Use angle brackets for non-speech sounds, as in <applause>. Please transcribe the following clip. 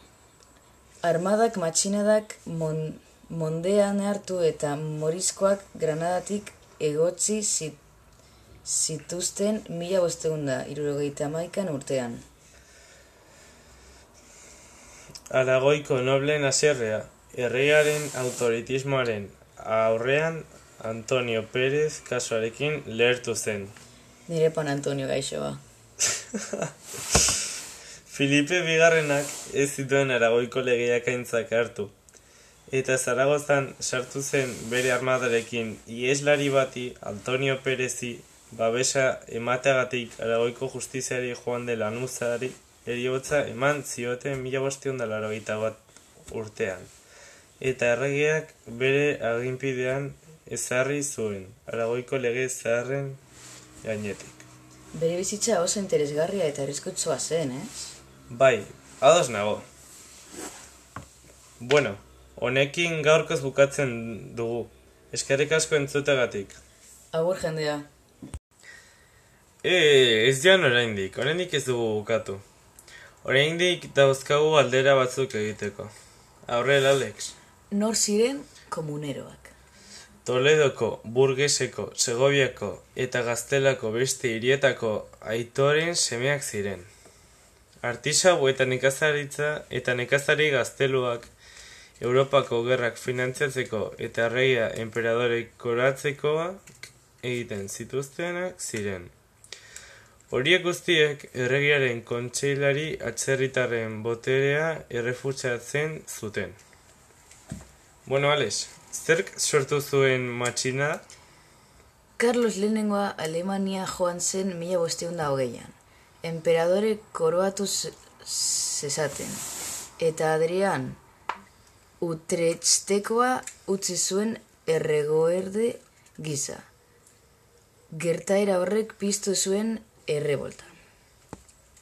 Armadak matxinadak mon, mondean hartu eta morizkoak granadatik egotzi zit, zituzten mila bosteunda irurogeita maikan urtean. Aragoiko noblen aserrea, errearen autoritismoaren aurrean Antonio Pérez kasuarekin lehertu zen. Nire pan Antonio gaixoa. <laughs> Filipe bigarrenak ez zituen aragoiko legeak aintzak hartu. Eta Zaragozan sartu zen bere armadarekin ieslari bati Antonio Perezi babesa emateagatik aragoiko justiziari joan de lanuzari eriotza eman zioten mila bostion bat urtean. Eta erregeak bere aginpidean ezarri zuen, aragoiko lege zaharren gainetik. Bere bizitza oso interesgarria eta arriskutsua zen, ez? Bai, ados nago. Bueno, honekin gaurkoz bukatzen dugu. Eskerrik asko entzutegatik. Agur jendea. E, ez joan oraindik, oraindik ez dugu bukatu. Oraindik dauzkagu aldera batzuk egiteko. Aurrera, Alex. Nor ziren komuneroak. Toledoko, Burgeseko, Segoviako eta Gaztelako beste hirietako aitoren semeak ziren. Artisau eta nekazaritza eta nekazari gazteluak Europako gerrak finantziatzeko eta erreia emperadore koratzekoa egiten zituztenak ziren. Horiek guztiek erregiaren kontseilari atzerritarren boterea errefutsatzen zuten. Bueno, Alex, zerk sortu zuen matxina? Carlos lehenengoa Alemania joan zen mila bosteun da hogeian. Emperadore koroatu zezaten. Eta Adrian Utrechttekoa utzi zuen erregoerde giza. Gertaera horrek piztu zuen errebolta.